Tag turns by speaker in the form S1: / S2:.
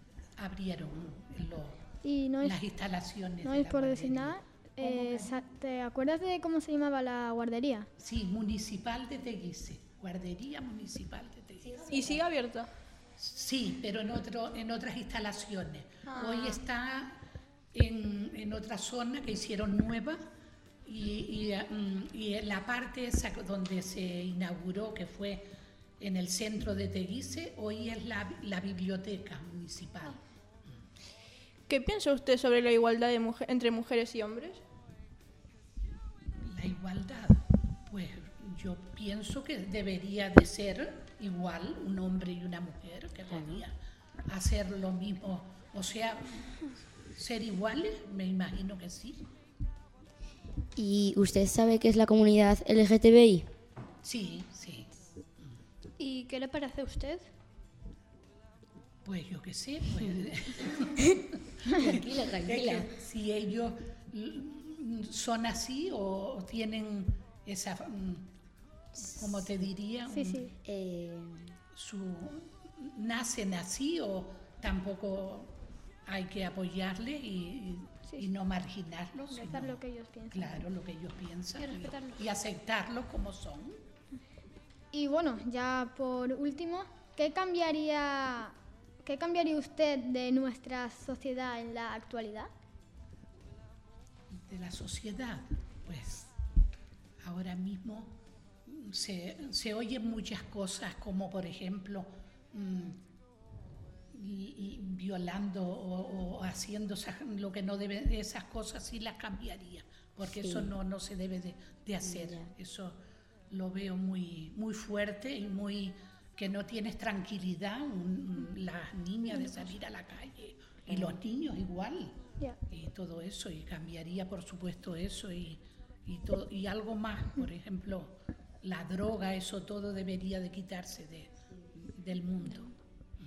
S1: abrieron lo-
S2: Y no es,
S1: las instalaciones.
S2: no
S1: de
S2: es
S1: la
S2: por decir nada. eh, ¿Te acuerdas de cómo se llamaba la guardería?
S1: Sí, municipal de Teguise, guardería municipal de Teguise.
S3: ¿Y sigue abierta?
S1: Sí, pero en, otro, en otras instalaciones.
S2: Ah.
S1: Hoy está en, en otra zona que hicieron nueva y, y, mm, y en la parte esa donde se inauguró, que fue en el centro de Teguise, hoy es la, la biblioteca municipal.
S3: ¿Qué piensa usted sobre la igualdad de mujer- entre mujeres y hombres?
S1: La igualdad, pues yo pienso que debería de ser igual un hombre y una mujer, que debería hacer lo mismo, o sea, ser iguales, me imagino que sí.
S4: ¿Y usted sabe qué es la comunidad LGTBI?
S1: Sí, sí.
S5: ¿Y qué le parece a usted?
S1: Pues yo qué sé, pues.
S4: Tranquila,
S1: es
S4: tranquila.
S1: que si ellos mm, son así o tienen esa, mm, como te diría,
S2: Sí,
S1: un-
S2: sí.
S4: Eh,
S1: su nacen así o tampoco hay que apoyarle y,
S5: Sí,
S1: y
S5: sí.
S1: no marginarlos. Sino-
S5: lo que ellos piensan.
S1: Claro, lo que ellos piensan.
S5: Y
S1: y aceptarlos como son.
S2: Y bueno, ya por último, ¿qué cambiaría, ¿qué cambiaría usted de nuestra sociedad en la actualidad?
S1: de la sociedad, pues ahora mismo se, se oyen muchas cosas como por ejemplo mm, y- y violando o, o haciendo esas- lo que no debe, esas cosas sí las cambiaría, porque eso no, no se debe de, de hacer. Eso lo veo muy, muy fuerte y muy que no tienes tranquilidad un- un- las niñas de salir a la calle y los niños igual. Y todo eso y cambiaría por supuesto eso y, y, todo, y algo más por ejemplo la droga eso todo debería de quitarse de, del mundo